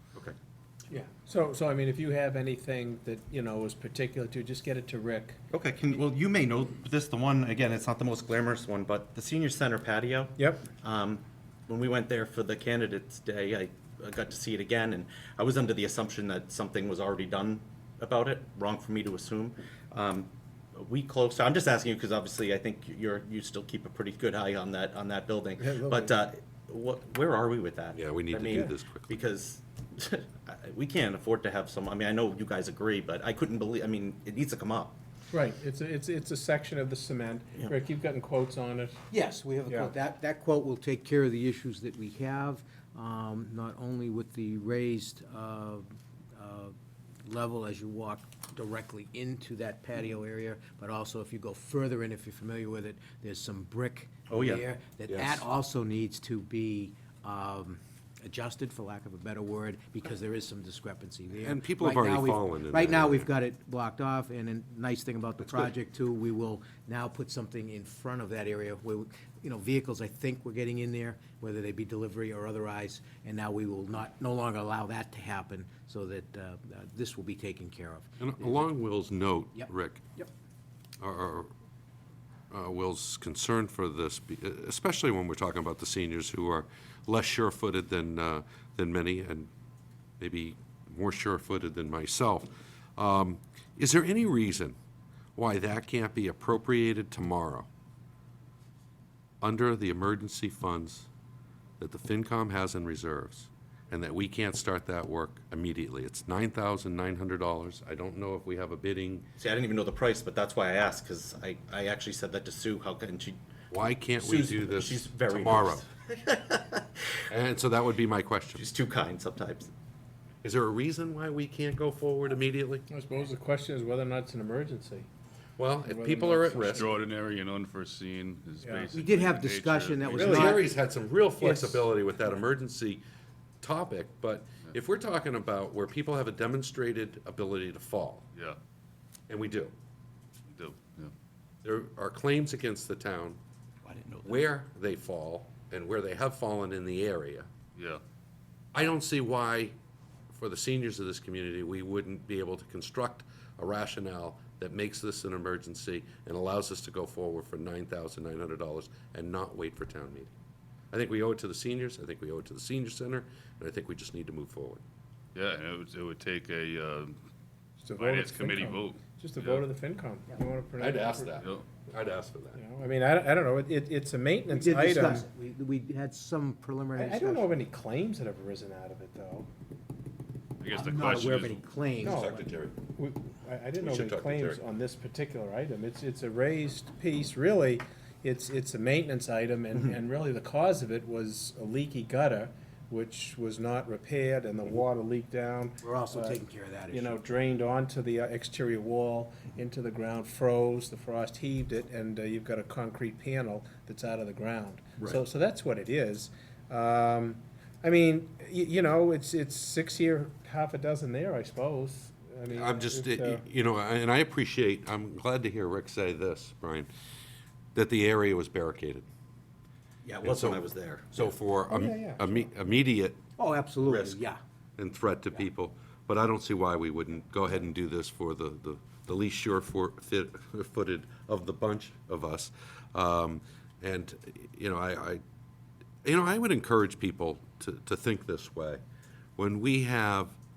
Okay. Yeah, so, so I mean, if you have anything that, you know, is particular to, just get it to Rick. Okay, can, well, you may know this, the one, again, it's not the most glamorous one, but the senior center patio. Yep. Um, when we went there for the candidates day, I, I got to see it again, and I was under the assumption that something was already done about it, wrong for me to assume. Um, a week closer, I'm just asking you, because obviously I think you're, you still keep a pretty good eye on that, on that building. Yeah, a little But, bit. uh, what, where are we with that? Yeah, we need I to do mean, this quickly. Because I- we can't afford to have some, I mean, I know you guys agree, but I couldn't believe, I mean, it needs to come up. Right, it's, a- it's, it's a section of the cement. Yeah. Rick, you've gotten quotes on it. Yes, we have a Yeah. quote. That, that quote will take care of the issues that we have, um, not only with the raised uh, uh, level as you walk directly into that patio area, but also if you go further in, if you're familiar with it, there's some brick Oh, yeah. there. That Yes. that also needs to be um, adjusted, for lack of a better word, because there is some discrepancy there. And people have Right now, already we've- fallen in Right that now, area. we've got it blocked off, and a nice thing about the project too, we will now put something in front of that area where, we- you know, vehicles, I think, were getting in there, whether they be delivery or otherwise, and now we will not, no longer allow that to happen, so that uh, uh, this will be taken care of. And along Will's note, Yep. Rick, Yep. or, or, uh, Will's concern for this, be- especially when we're talking about the seniors who are less sure-footed than, uh, than many, and maybe more sure-footed than myself. Um, Is there any reason why that can't be appropriated tomorrow under the emergency funds that the FinCom has in reserves, and that we can't start that work immediately? It's $9,900. I don't know if we have a bidding See, I didn't even know the price, but that's why I asked, because I, I actually said that to Sue, how can she? Why can't we Susan, do this she's very tomorrow? nice. And so that would be my question. She's too kind sometimes. Is there a reason why we can't go forward immediately? I suppose the question is whether or not it's an emergency. Well, Whether if or people not are it's at risk, Extraordinary and unforeseen is Yeah. We basically. We did have the nature discussion that of was really, not, Harry's had some real flexibility with that emergency topic, but if we're talking about where people have a demonstrated ability to fall, the- Yeah, and we do, we do, yeah. there are claims against the town Oh, I didn't know where they fall and where they have fallen in the area. Yeah, I don't see why, for the seniors of this community, we wouldn't be able to construct a rationale that makes this an emergency and allows us to go forward for nine thousand nine hundred dollars and not wait for town meeting. I think we owe it to the seniors, I think we owe it to the senior center, and I think we just need to move forward. yeah, and it would, it would take a, uh, Just a vote of Finance the committee FinCom. vote. Just a Yeah. vote of the FinCom. You wanna pronounce- I'd ask that, Yeah. I'd ask for that. You know, I mean, I, don't- I don't know, it- it, it's a we maintenance did item. discuss, it. we, we had some preliminary uh, I, I discussion. don't know of any claims that have arisen out of it, though. I guess the I'm not question aware of any is, claims. No. Talk to Jerry. We, I, I didn't We know should any talk to claims Terry. on this particular item. It's, it's a raised piece, really, it's, it's a maintenance item, Mm-hmm. and, and really the cause of it was a leaky gutter, which was not repaired, and the Mm-hmm. water leaked down. We're also uh, taking care of that issue. You know, drained onto the uh, exterior wall, into the ground, froze, the frost heaved it, and uh, you've got a concrete panel that's out of the ground. So, so that's what it is. Um, I mean, y- you know, it's, it's six here, half a dozen there, I suppose. I mean, I'm just, it, uh, y- you know, and I appreciate, I'm glad to hear Rick say this, Brian, that the area was barricaded. Yeah, it was when I was there. So for Oh, yeah, yeah, im- imme- immediate Oh, absolutely, risk. yeah. and threat to people, but I don't see why we wouldn't go ahead and do this for the, the, the least sure for, fit, footed of the bunch of us. Um, and, you know, I, I, you know, I would encourage people to, to think this way. When we have,